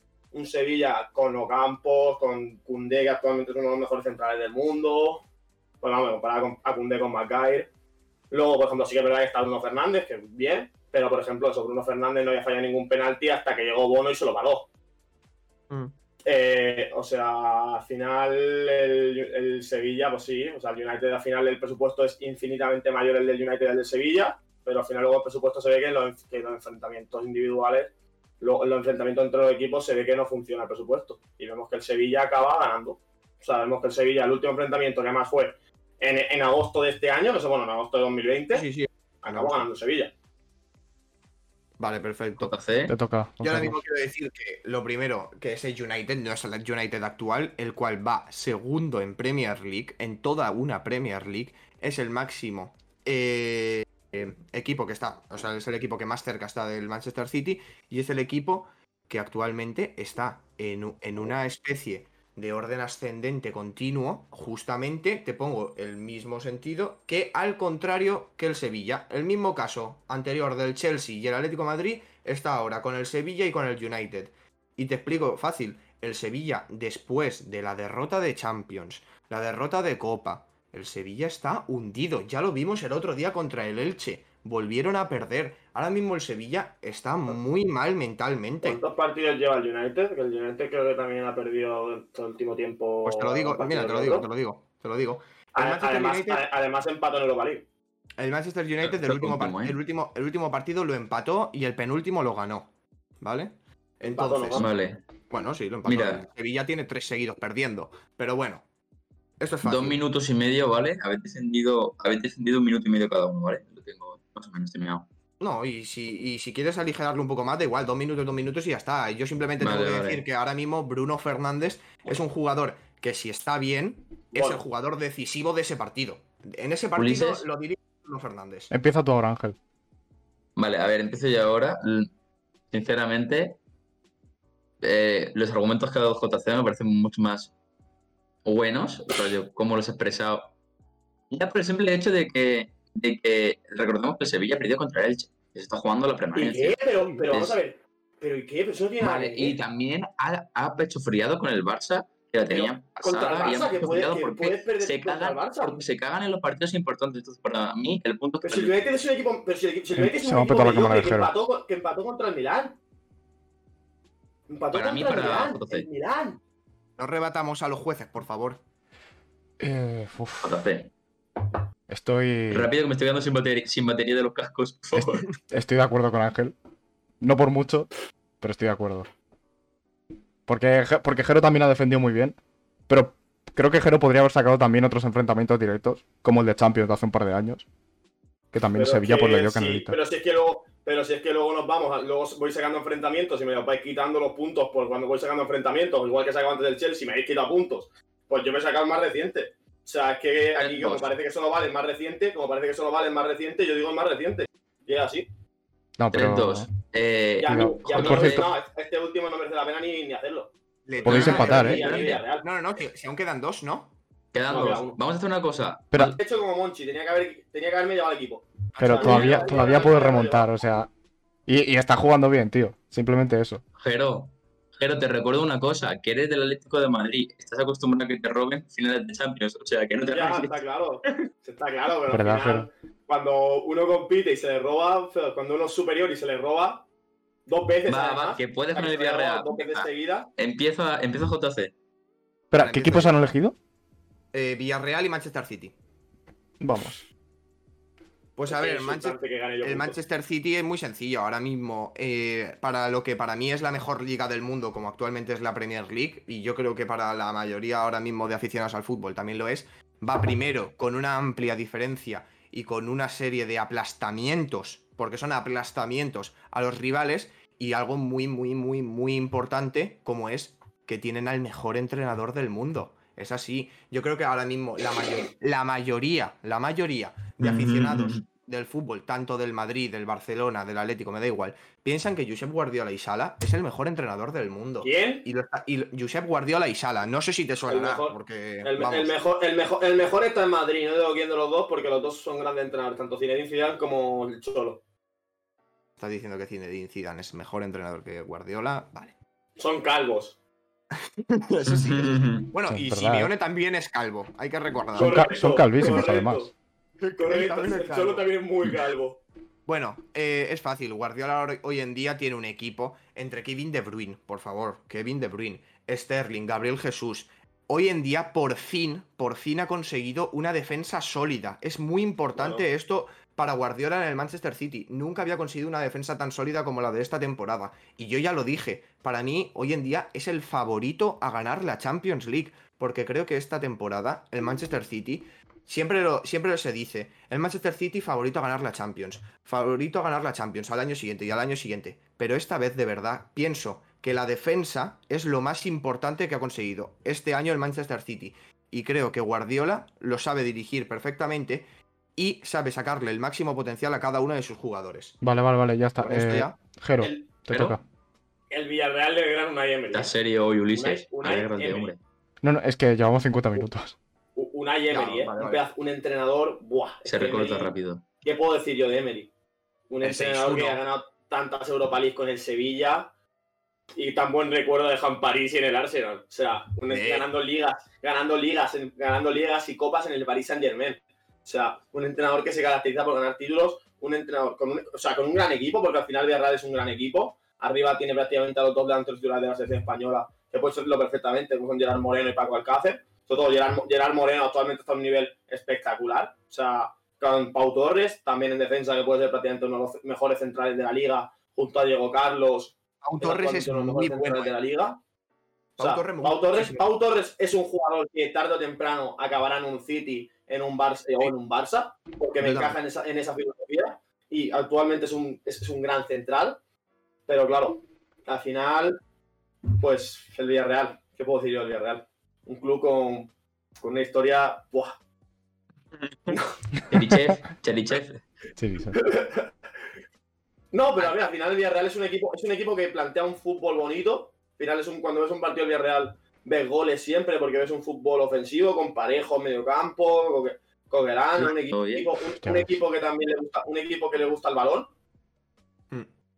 Un Sevilla con Ocampos, con Cundé, que actualmente es uno de los mejores centrales del mundo. Bueno, vamos a comparar con- a Cundé con McGuire. Luego, por ejemplo, sí que es verdad que está Bruno Fernández, que bien. Pero, por ejemplo, eso, Bruno Fernández no había fallado ningún penalti hasta que llegó Bono y se lo paró. Mm. Eh, o sea, al final el, el Sevilla, pues sí, o sea, el United al final el presupuesto es infinitamente mayor el del United al del Sevilla, pero al final luego el presupuesto se ve que en los, que en los enfrentamientos individuales, lo- en los enfrentamientos entre los equipos se ve que no funciona el presupuesto y vemos que el Sevilla acaba ganando. O sea, vemos que el Sevilla, el último enfrentamiento que más fue en, en agosto de este año, no sé, bueno, en agosto de 2020, Sí, sí. acabó ganando el Sevilla. Vale, perfecto. JC. Te toca. Yo ahora Gonzalo. mismo quiero decir que lo primero, que ese United no es el United actual, el cual va segundo en Premier League, en toda una Premier League, es el máximo eh, eh, equipo que está, o sea, es el equipo que más cerca está del Manchester City y es el equipo que actualmente está en, u- en una especie de orden ascendente continuo, justamente te pongo el mismo sentido que al contrario que el Sevilla. El mismo caso anterior del Chelsea y el Atlético de Madrid está ahora con el Sevilla y con el United. Y te explico fácil, el Sevilla después de la derrota de Champions, la derrota de Copa, el Sevilla está hundido, ya lo vimos el otro día contra el Elche, volvieron a perder. Ahora mismo el Sevilla está muy mal mentalmente. ¿Cuántos partidos lleva el United? Que el United creo que también ha perdido en el último tiempo. Pues te lo digo, partidos mira, te lo de digo, otro. te lo digo, te lo digo. Ade- El Manchester además, United- ade- además empató en Europa League. El Manchester United el Pero último, par- último, ¿eh? el, último, el último partido lo empató y el penúltimo lo ganó, ¿vale? Empató, ¿no? Entonces, Vale. bueno, sí, lo empató. Mira. Sevilla tiene tres seguidos perdiendo, pero bueno. Esto es fácil. Dos minutos y medio, ¿vale? Habéis descendido, habéis descendido un minuto y medio cada uno, ¿vale? Lo tengo más o menos terminado. No, y si, y si quieres aligerarlo un poco más, da igual, dos minutos, dos minutos y ya está. Yo simplemente Vale, tengo que vale. decir que ahora mismo Bruno Fernández es un jugador que si está bien, es el Bueno. jugador decisivo de ese partido. En ese partido Ulises. lo dirige Bruno Fernández. Empieza tú ahora, Ángel. Vale, a ver, empiezo yo ahora. L- Sinceramente, eh, los argumentos que ha dado JC me parecen mucho más buenos, rollo, cómo los he expresado. Ya por el simple hecho de que, de que recordemos que el Sevilla perdió contra el Elche, que se está jugando la ¿Y permanencia. qué? Pero, pero vamos Ah, Es- a ver. ¿Pero y qué? Pero eso no tiene nada Vale, que y ver. también ha, ha pechofriado con el Barça, que la Pero tenían contra el Barça, pasada, y han que puede- pechofriado que puedes porque perder se contra cagan, el Barça. porque se cagan en los partidos importantes. Entonces, para mí, el punto Pero es si que el United es un equipo. Pero si el, si el Se- United es Eh, se un me ha equipo petado la mediocre cámara del que, Jero. empató, con- que empató contra el Milán. Empató Para mí, contra para el Milán. José. El Milán. No rebatamos a los jueces, por favor. Eh, uf, JC. estoy, Rápido que me estoy quedando sin batería, sin batería de los cascos, por favor. estoy de acuerdo con Ángel. No por mucho, pero estoy de acuerdo. Porque, Je- porque Jero también ha defendido muy bien. Pero Creo que Jero podría haber sacado también otros enfrentamientos directos, como el de Champions de hace un par de años. Que también Pero Sevilla por que le dio sí, canelita. Pero si es que luego, pero si es que luego nos vamos, a- luego voy sacando enfrentamientos y me vais quitando los puntos por cuando voy sacando enfrentamientos, igual que sacaba antes del Chelsea, me habéis quitado puntos. Pues yo me he sacado el más reciente. O sea, es que aquí como Entonces. parece que solo vale el más reciente, como parece que solo vale el más reciente, yo digo el más reciente. Y es así. Ah, No, pero. 3-2. Eh, Ya, no, no, ya no, por no, cierto- no, este último no merece la pena ni, ni hacerlo. Le Podéis toca- empatar, Ni ¿eh? a Villarreal. No, no, no, que, si aún quedan dos, ¿no? Quedan No, dos. queda uno. Vamos a hacer una cosa. Espera, He hecho como Monchi, tenía que, haber, tenía que haberme llevado al equipo. pero O sea, todavía, no, todavía no, puedo no, no, no, remontar, o sea. Y, y está jugando bien, tío. Simplemente eso. Jero, Jero, te recuerdo una cosa, que eres del Atlético de Madrid, estás acostumbrado a que te roben finales de Champions, o sea, que no te Ya, rajes. está claro. Está claro, pero Verdad, al final, cuando uno compite y se le roba, cuando uno es superior y se le roba, dos veces Va, además, va, que puedes aquí con el se le ha Villarreal. robado Dos veces seguidas. Empieza, empieza JC. Espera, Vale, ¿qué empiezo equipos yo. han elegido? Eh, Villarreal y Manchester City. Vamos. Pues a ver, Es Manchester. insultante que gane yo El puntos. Manchester City es muy sencillo ahora mismo. eh, para lo que para mí es la mejor liga del mundo, como actualmente es la Premier League, y yo creo que para la mayoría ahora mismo de aficionados al fútbol también lo es, va primero con una amplia diferencia y con una serie de aplastamientos, porque son aplastamientos a los rivales, y algo muy, muy, muy, muy importante, como es que tienen al mejor entrenador del mundo. Es así. Yo creo que ahora mismo la, mayor- la mayoría, la mayoría de Ujú, aficionados ujú. del fútbol, tanto del Madrid, del Barcelona, del Atlético, me da igual, piensan que Josep Guardiola y Sala es el mejor entrenador del mundo. ¿Quién? Y, lo está- y lo- Josep Guardiola y Sala, no sé si te suena mejor- porque El, vamos, el mejor, el, mejor, el mejor está en Madrid, no digo quién de los dos, porque los dos son grandes entrenadores, tanto Zinedine Zidane como el Cholo. estás diciendo que Zinedine Zidane es mejor entrenador que Guardiola, vale. Son calvos. Eso sí, eso sí. Bueno, Sí, es y verdad, eh. Simeone también es calvo, hay que recordarlo. Son ca- son calvísimos, además. Correcto, También es el calvo. Cholo también es muy calvo. Bueno, eh, es fácil. Guardiola hor- hoy en día tiene un equipo entre Kevin De Bruyne, por favor, Kevin De Bruyne, Sterling, Gabriel Jesús. Hoy en día, por fin, por fin ha conseguido una defensa sólida. Es muy importante Claro. esto para Guardiola en el Manchester City. Nunca había conseguido una defensa tan sólida como la de esta temporada. Y yo ya lo dije, para mí hoy en día es el favorito a ganar la Champions League. Porque creo que esta temporada el Manchester City Siempre, lo, siempre se dice, el Manchester City favorito a ganar la Champions, favorito a ganar la Champions al año siguiente y al año siguiente. Pero esta vez de verdad pienso que la defensa es lo más importante que ha conseguido este año el Manchester City. Y creo que Guardiola lo sabe dirigir perfectamente y sabe sacarle el máximo potencial a cada uno de sus jugadores. Vale, vale, vale, ya está. Con esto Eh, ya. Jero, El- te Jero. toca. El Villarreal le ganan una Emery. ¿Estás serio hoy, Ulises? Unai- Unai Alégrate, Emery. hombre. No, no, es que llevamos 50 minutos. Una Emery, Ya, ¿eh? vale, un, vale. pedazo- un entrenador. Buah, es Se que recorta Emery- rápido. ¿Qué puedo decir yo de Emery? Un El entrenador 6-1. que ha ganado tantas Europa League con el Sevilla y tan buen recuerdo de Juan París y en el Arsenal. O sea, un- Eh. ganando ligas, ganando ligas, en- ganando ligas y copas en el Paris Saint Germain. O sea, un entrenador que se caracteriza por ganar títulos, un entrenador con un, o sea, con un gran equipo, porque al final Villarreal es un gran equipo. Arriba tiene prácticamente a los dos delanteros titulares de la selección española, que puede serlo perfectamente, como son Gerard Moreno y Paco Alcácer. Sobre todo Gerard, Mo- Gerard Moreno actualmente está a un nivel espectacular. O sea, con Pau Torres, también en defensa, que puede ser prácticamente uno de los mejores centrales de la liga, junto a Diego Carlos, Pau que era Torres actualmente es uno de los muy mejores centrales bueno. de eh. la liga. O sea, Pau Torres me Pau gusta Torres, muchísimo. Pau Torres es un jugador que tarde o temprano acabará en un City, en un Barça o en un Barça, porque me Yo también. encaja en esa, en esa filosofía. Y actualmente es un, es, es un gran central. Pero claro, al final, pues el Villarreal. ¿Qué puedo decir yo del Villarreal? Un club con, con una historia. ¡buah! Cherichev, Cherichev. Sí, dice. No, pero a ver, al final el Villarreal es un equipo, es un equipo que plantea un fútbol bonito. Al final es un, cuando ves un partido del Villarreal, ves goles siempre, porque ves un fútbol ofensivo, con parejos, mediocampo, coque- Coquelán, un equipo, Oye. un, un equipo que también le gusta, un equipo que le gusta el balón. Mm.